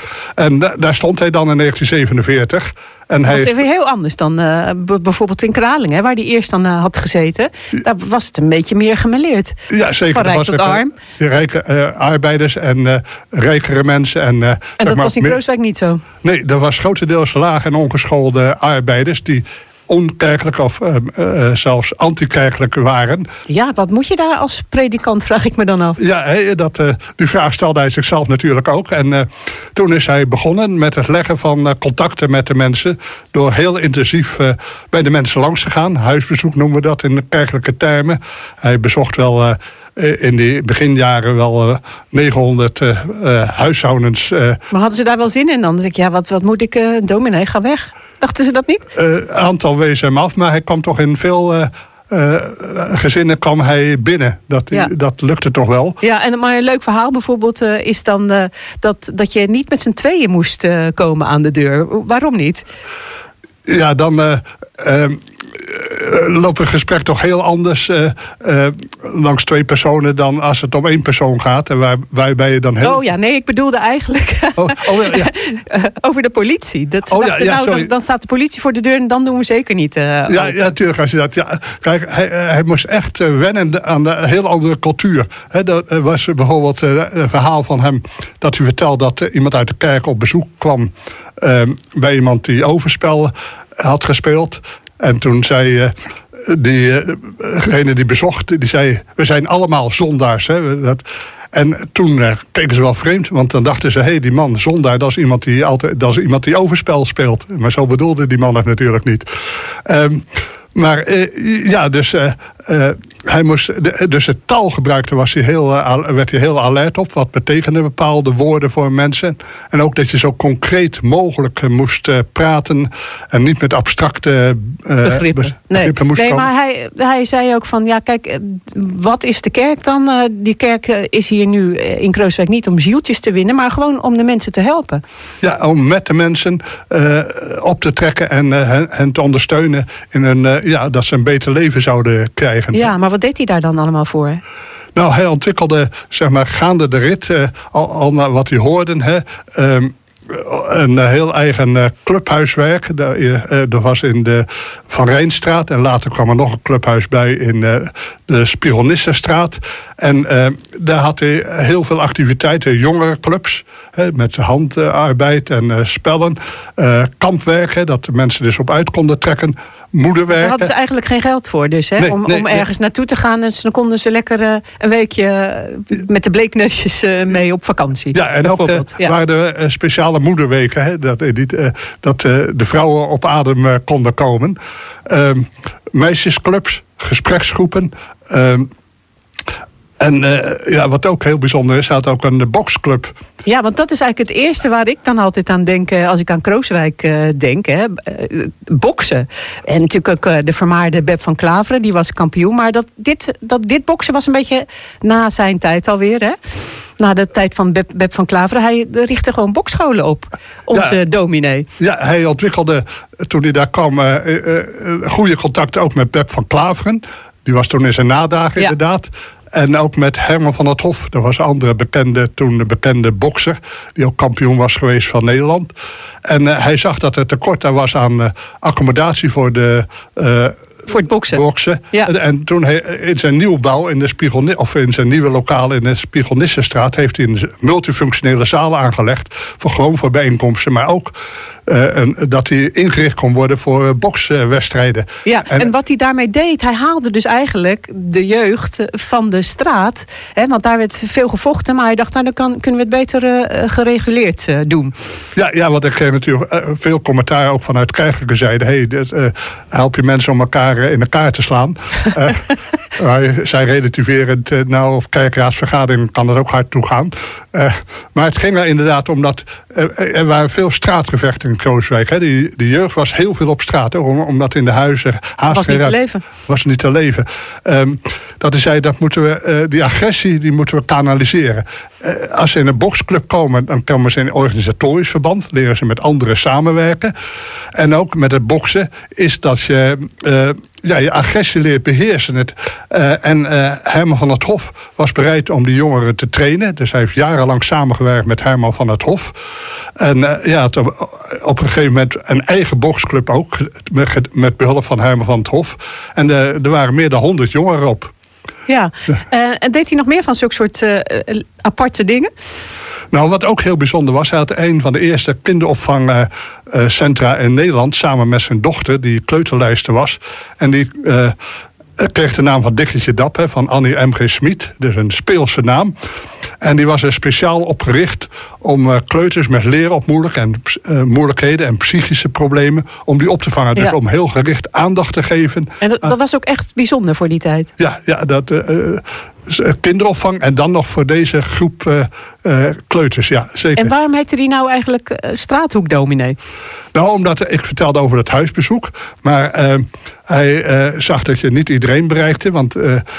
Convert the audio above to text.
En daar stond hij dan in 1947. En dat hij... was weer heel anders dan uh, bijvoorbeeld in Kralingen, waar hij eerst dan uh, had gezeten. Daar was het een beetje meer gemeleerd. Ja, zeker. Van rijk was tot arm. Rijke uh, arbeiders en rijkere mensen. En, en dat was in Krooswijk niet zo? Nee, er was grotendeels laag en ongeschoolde arbeiders die onkerkelijk of uh, uh, zelfs antikerkelijk waren. Ja, wat moet je daar als predikant, vraag ik me dan af. Ja, he, dat, uh, die vraag stelde hij zichzelf natuurlijk ook. En toen is hij begonnen met het leggen van contacten met de mensen... door heel intensief bij de mensen langs te gaan. Huisbezoek noemen we dat in kerkelijke termen. Hij bezocht wel in die beginjaren wel uh, 900 uh, uh, huishoudens. Maar hadden ze daar wel zin in dan? dan denk ik, ja, wat, wat moet ik, dominee, ga weg. Dachten ze dat niet? Een aantal wezen hem af, maar hij kwam toch in veel... Uh, gezinnen kwam hij binnen. Dat, ja. dat lukte toch wel. Ja, en maar een leuk verhaal bijvoorbeeld uh, is dan uh, dat, dat je niet met z'n tweeën moest komen aan de deur. Waarom niet? Ja, dan ehm, loopt een gesprek toch heel anders uh, uh, langs twee personen dan als het om één persoon gaat. En waar, waarbij je dan heel... Oh ja, nee, ik bedoelde eigenlijk oh, oh, ja, ja. over de politie. Dat oh, dachten, ja, nou, dan, dan, staat de politie voor de deur en dan doen we zeker niet. Uh, ja, ja, natuurlijk. Als je dat, ja, kijk, hij, hij moest echt wennen aan de heel andere cultuur. He, dat was bijvoorbeeld een verhaal van hem dat hij vertelde dat iemand uit de kerk op bezoek kwam bij iemand die overspel had gespeeld. En toen zei uh, diegene die bezocht, die zei... we zijn allemaal zondaars. Hè? Dat, en toen uh, keken ze wel vreemd, want dan dachten ze... hé, hey, die man, zondaar, dat is, iemand die altijd, dat is iemand die overspel speelt. Maar zo bedoelde die man het natuurlijk niet. Um, maar ja, dus, hij moest, de, dus het taalgebruik was hij heel, werd hij heel alert op. Wat betekenen bepaalde woorden voor mensen. En ook dat je zo concreet mogelijk moest praten. En niet met abstracte begrippen. Be begrippen moest nee maar hij, hij zei ook van, ja kijk, wat is de kerk dan? die kerk is hier nu in Krooswijk niet om zieltjes te winnen. Maar gewoon om de mensen te helpen. Ja, om met de mensen op te trekken en hen, hen te ondersteunen in een ja, dat ze een beter leven zouden krijgen. Ja, maar wat deed hij daar dan allemaal voor? Nou, hij ontwikkelde, zeg maar, gaande de rit, uh, al, al naar wat hij hoorden. Hè, um, een heel eigen clubhuiswerk. Er was in de Van Rijnstraat. En later kwam er nog een clubhuis bij in de Spironissenstraat. En daar had hij heel veel activiteiten. Jongere clubs. Met handarbeid en spellen. Kampwerk, dat de mensen dus op uit konden trekken moederwerken. Daar hadden ze eigenlijk geen geld voor, dus hè? Nee, om, nee, om nee. ergens naartoe te gaan. Dus dan konden ze lekker eh, een weekje eh, met de bleekneusjes eh, mee op vakantie. Ja, en ook ja. waren er speciale moederweken, hè, dat, die, dat de vrouwen op adem konden komen. Ehm, meisjesclubs, gespreksgroepen. ehm, en eh, ja, wat ook heel bijzonder is, hij had ook een boxclub. Ja, want dat is eigenlijk het eerste waar ik dan altijd aan denk eh, als ik aan Krooswijk eh, denk. Hè. Boksen. En natuurlijk ook de vermaarde Beb van Klaveren, die was kampioen. Maar dat, dit, dat, dit boksen was een beetje na zijn tijd alweer. Hè. Na de tijd van Beb, Beb van Klaveren. Hij richtte gewoon bokscholen op, onze Ja. dominee. Ja, hij ontwikkelde toen hij daar kwam goede contacten ook met Beb van Klaveren. Die was toen in zijn nadagen Ja. inderdaad. En ook met Herman van het Hof. Dat was een andere bekende, toen bekende bokser. Die ook kampioen was geweest van Nederland. En eh, hij zag dat er tekort aan was aan eh, accommodatie voor de... eh, voor het boksen. boksen. En, en toen hij in zijn nieuwbouw in de Spiegel, of in zijn nieuwe lokaal in de Spiegelnissenstraat, heeft hij een multifunctionele zaal aangelegd. Voor gewoon voor bijeenkomsten, maar ook eh, dat hij ingericht kon worden voor eh, bokswedstrijden. Ja, en, wat hij daarmee deed, hij haalde dus eigenlijk de jeugd van de straat. Hè, want daar werd veel gevochten, maar hij dacht, nou dan kan, kunnen we het beter eh, gereguleerd doen. Ja, ja, want ik kreeg natuurlijk veel commentaar ook vanuit keizerlijke zijde. Hey, dit, help je mensen om elkaar in elkaar te slaan. Zij relativerend, eh, nou, op kerkraadsvergadering kan dat ook hard toegaan. Eh, maar het ging er inderdaad om dat er waren veel straatgevechten Krooswijk. Hè. Die, de jeugd was heel veel op straat, om- omdat in de huizen haast Was niet te leven. was niet te leven. Ehm, dat hij zei, dat moeten we, eh, die agressie die moeten we kanaliseren. Eh, als ze in een boxclub komen, dan komen ze in organisatorisch verband. Leren ze met anderen samenwerken. En ook met het boksen is dat je eh, ja, je agressie leert beheersen. Het, eh, en eh, Herman van het Hof was bereid om die jongeren te trainen. Dus hij heeft jarenlang samengewerkt met Herman van het Hof. En eh, ja, op, een gegeven moment een eigen boxclub ook. Met, met behulp van Herman van het Hof. En er waren meer dan honderd jongeren op. Ja, en deed hij nog meer van zulke soort aparte dingen? Nou, wat ook heel bijzonder was, hij had een van de eerste kinderopvangcentra in Nederland samen met zijn dochter, die kleuterlijster was. En die eh, kreeg de naam van Dikketje Dap, hè, van Annie M.G. Smit, dus een speelse naam. En die was er speciaal opgericht om eh, kleuters met leeropmoeilijk en, eh, moeilijkheden en psychische problemen, om die op te vangen. Dus om heel gericht aandacht te geven En dat, dat was ook echt bijzonder voor die tijd. ja, ja dat, kinderopvang en dan nog voor deze groep eh, eh, kleuters. Ja, zeker. En waarom heette die nou eigenlijk eh, straathoekdominee? Nou, omdat ik vertelde over het huisbezoek. Maar eh, hij eh, zag dat je niet iedereen bereikte. Want eh,